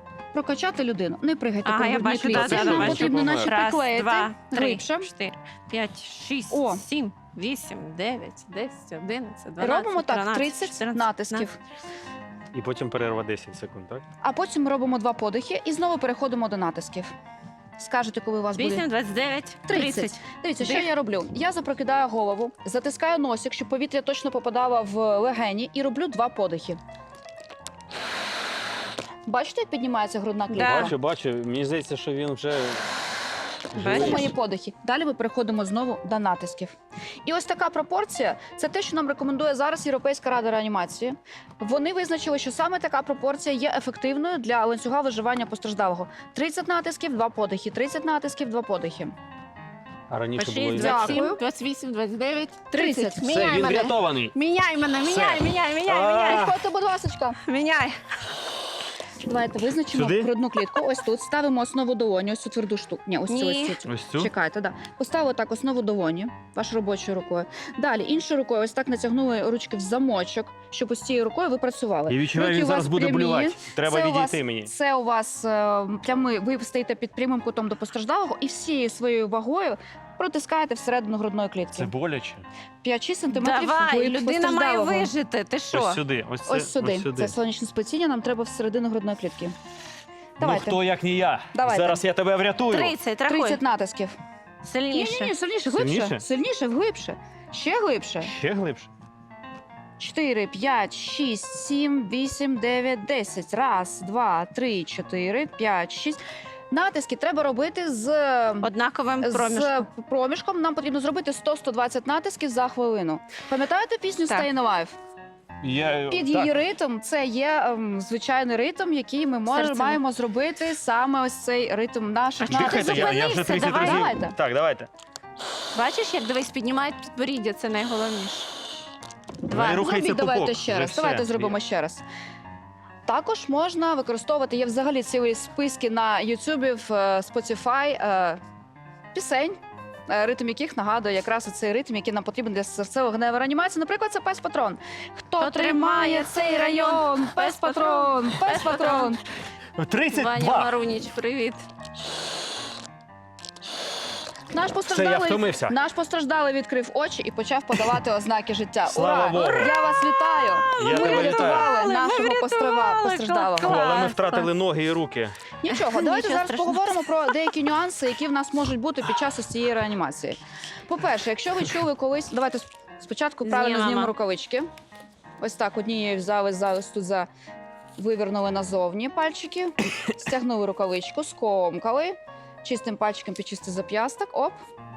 прокачати людину. Не пригайте Ага, я бачу, клітці. да, да, Нам бачу. потрібно наче Раз, приклеїти два, три, глибше. чотири, п'ять, шість, О. сім, вісім, дев'ять, десять, одинадцять, дванадцять, Робимо так 13, 30 14, натисків. І потім перерва 10 секунд, так? А потім ми робимо два подихи і знову переходимо до натисків. Скажете, коли у вас буде 8, 29, 30. 30. Дивіться, що Дих. я роблю? Я запрокидаю голову, затискаю носик, щоб повітря точно попадало в легені, і роблю два подихи. Бачите, як піднімається грудна Да. клітка? Бачу, бачу. Мені здається, що він вже. Це мої подихи. Далі ми переходимо знову до натисків. І ось така пропорція це те, що нам рекомендує зараз Європейська рада реанімації. Вони визначили, що саме така пропорція є ефективною для ланцюга виживання постраждалого. 30 натисків, два подихи, 30 натисків, два подихи. А раніше було 6, інакше. 27, Дякую. 28, 29, 30. 30. Все, Міняй він мене. врятований. Міняй мене, міняй, міняй, міняй, міняй. Підходьте, будь ласка. Міняй. Давайте визначимо Сюди? грудну клітку. Ось тут ставимо основу долоні, ось цю тверду штуку. Ні, ось цю, Ні. ось цю. Ось цю. Чекайте, да. Поставили так основу долоні, вашою робочою рукою. Далі іншою рукою ось так натягнули ручки в замочок, щоб ось цією рукою ви працювали. І відчуваю, Руки він у зараз буде прямі. болювати. Треба Це у вас- відійти мені. Це у вас е, прямий, ви стоїте під прямим кутом до постраждалого і всією своєю вагою протискаєте всередину грудної клітки. Це боляче. 5-6 сантиметрів Давай, людина має постраждалого. вижити. Ти що? Ось сюди. Ось, це, Ось сюди. Ось сюди. Це сонячне сплетіння, нам треба всередину грудної клітки. Ну Давайте. хто як не я? Давайте. Зараз я тебе врятую. 30, рахуй. 30 натисків. Ні, Сильніше. ні, ні, сильніше, глибше. Сильніше? Сильніше, глибше. Ще глибше. Ще глибше. 4, 5, 6, 7, 8, 9, 10. Раз, два, три, чотири, п'ять, шість. Натиски треба робити з, Однаковим проміжком. з проміжком. Нам потрібно зробити 100-120 натисків за хвилину. Пам'ятаєте пісню Так. Stay Alive? Я... Під так. її ритм це є ем, звичайний ритм, який ми мож, Серцем. маємо зробити саме ось цей ритм наших А чекай, Чекайте, натисків. я, я вже зупинися, 30 давай. разів. Давайте. Так, давайте. Бачиш, як дивись, піднімають підборіддя, це найголовніше. Два. Два. рухається Зробіть, давайте пупок, ще вже раз. все. Давайте зробимо ще раз. Також можна використовувати, є взагалі цілі списки на YouTube, в е, Spotify, е, пісень. е, ритм яких нагадує якраз цей ритм, який нам потрібен для серцево-гневої реанімації. Наприклад, це пес патрон. Хто Хто тримає цей район? Пес патрон, пес патрон. 32! Ваня Маруніч, привіт. Наш Все, я постраждалий втомився. наш постраждалий відкрив очі і почав подавати ознаки життя. Слава Ура! Богу! Я вас вітаю! Я Ми тебе врятували нашого пострава- постраждалого. клас. Але ми втратили ноги і руки. Нічого, давайте Нічого зараз страшного. поговоримо про деякі нюанси, які в нас можуть бути під час ось цієї реанімації. По-перше, якщо ви чули колись, давайте сп- спочатку правильно Знімемо. знімемо рукавички. Ось так, однією взяли зараз тут за вивернули назовні пальчики, стягнули рукавичку, скомкали, чистим пальчиком підчистили зап'ясток. Оп.